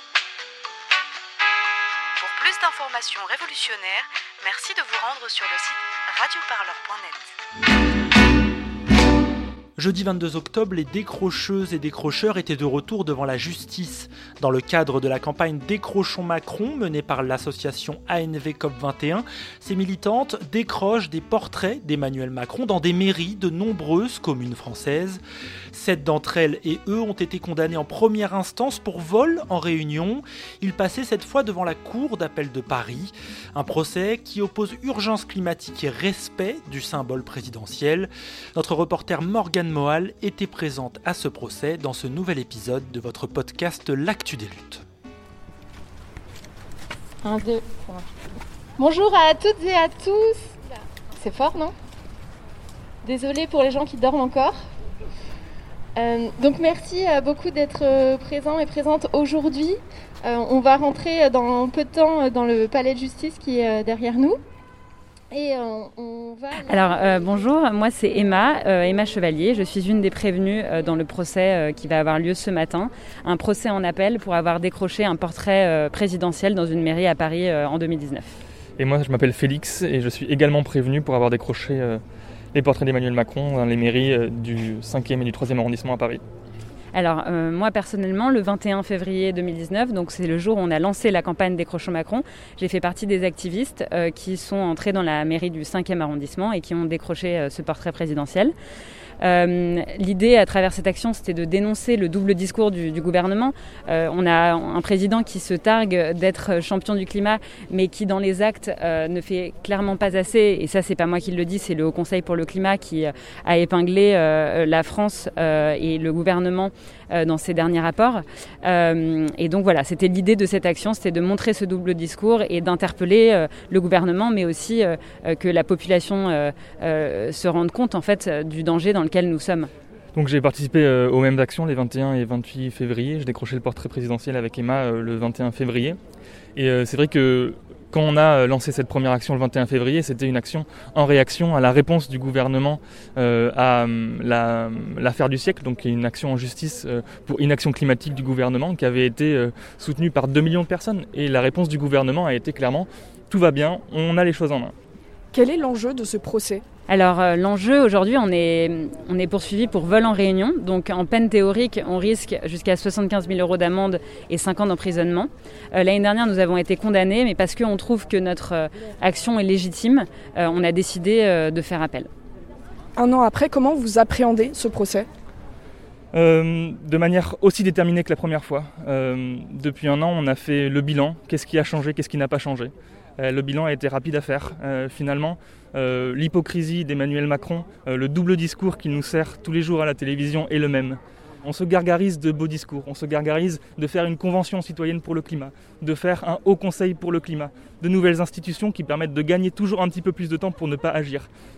Pour plus d'informations révolutionnaires, merci de vous rendre sur le site radioparleur.net. Jeudi 22 octobre, les décrocheuses et décrocheurs étaient de retour devant la justice. Dans le cadre de la campagne Décrochons Macron menée par l'association ANV COP21, ces militantes décrochent des portraits d'Emmanuel Macron dans des mairies de nombreuses communes françaises. Sept d'entre elles et eux ont été condamnés en première instance pour vol en réunion. Ils passaient cette fois devant la Cour d'appel de Paris. Un procès qui oppose urgence climatique et respect du symbole présidentiel. Notre reporter Morgan Moal était présente à ce procès dans ce nouvel épisode de votre podcast L'actu des luttes. Bonjour à toutes et à tous. C'est fort, non? Désolée pour les gens qui dorment encore. Euh, donc merci euh, beaucoup d'être euh, présents et présentes aujourd'hui. on va rentrer dans peu de temps dans le palais de justice qui est derrière nous. Et on, va... Alors bonjour, moi c'est Emma, Emma Chevalier. Je suis une des prévenues dans le procès qui va avoir lieu ce matin. Un procès en appel pour avoir décroché un portrait présidentiel dans une mairie à Paris en 2019. Et moi je m'appelle Félix et je suis également prévenu pour avoir décroché les portraits d'Emmanuel Macron dans les mairies du 5e et du 3e arrondissement à Paris. Alors euh, moi personnellement, le 21 février 2019, donc c'est le jour où on a lancé la campagne Décrochons Macron, j'ai fait partie des activistes euh, qui sont entrés dans la mairie du 5e arrondissement et qui ont décroché euh, ce portrait présidentiel. Euh, l'idée à travers cette action, c'était de dénoncer le double discours du, gouvernement. Euh, on a un président qui se targue d'être champion du climat, mais qui dans les actes euh, ne fait clairement pas assez. Et ça, c'est pas moi qui le dis, c'est le Haut Conseil pour le climat qui a épinglé la France et le gouvernement dans ses derniers rapports. et donc voilà, c'était l'idée de cette action, c'était de montrer ce double discours et d'interpeller le gouvernement, mais aussi que la population se rende compte en fait du danger dans le nous sommes. Donc j'ai participé euh, aux mêmes actions les 21 et 28 février. J'ai décroché le portrait présidentiel avec Emma euh, le 21 février. Et euh, c'est vrai que quand on a lancé cette première action le 21 février, c'était une action en réaction à la réponse du gouvernement à l'affaire du siècle, donc une action en justice pour inaction climatique du gouvernement qui avait été soutenue par 2 millions de personnes. Et la réponse du gouvernement a été clairement tout va bien, on a les choses en main. Quel est l'enjeu de ce procès alors euh, l'enjeu aujourd'hui, on est, on est poursuivi pour vol en réunion. Donc en peine théorique, on risque jusqu'à 75 000 euros d'amende et 5 ans d'emprisonnement. Euh, l'année dernière, nous avons été condamnés, mais parce qu'on trouve que notre euh, action est légitime, on a décidé de faire appel. Un an après, comment vous appréhendez ce procès de manière aussi déterminée que la première fois. depuis un an, on a fait le bilan. Qu'est-ce qui a changé Qu'est-ce qui n'a pas changé? Le bilan a été rapide à faire. finalement, euh, l'hypocrisie d'Emmanuel Macron, euh, le double discours qui nous sert tous les jours à la télévision est le même. On se gargarise de beaux discours, on se gargarise de faire une convention citoyenne pour le climat, de faire un haut conseil pour le climat, de nouvelles institutions qui permettent de gagner toujours un petit peu plus de temps pour ne pas agir.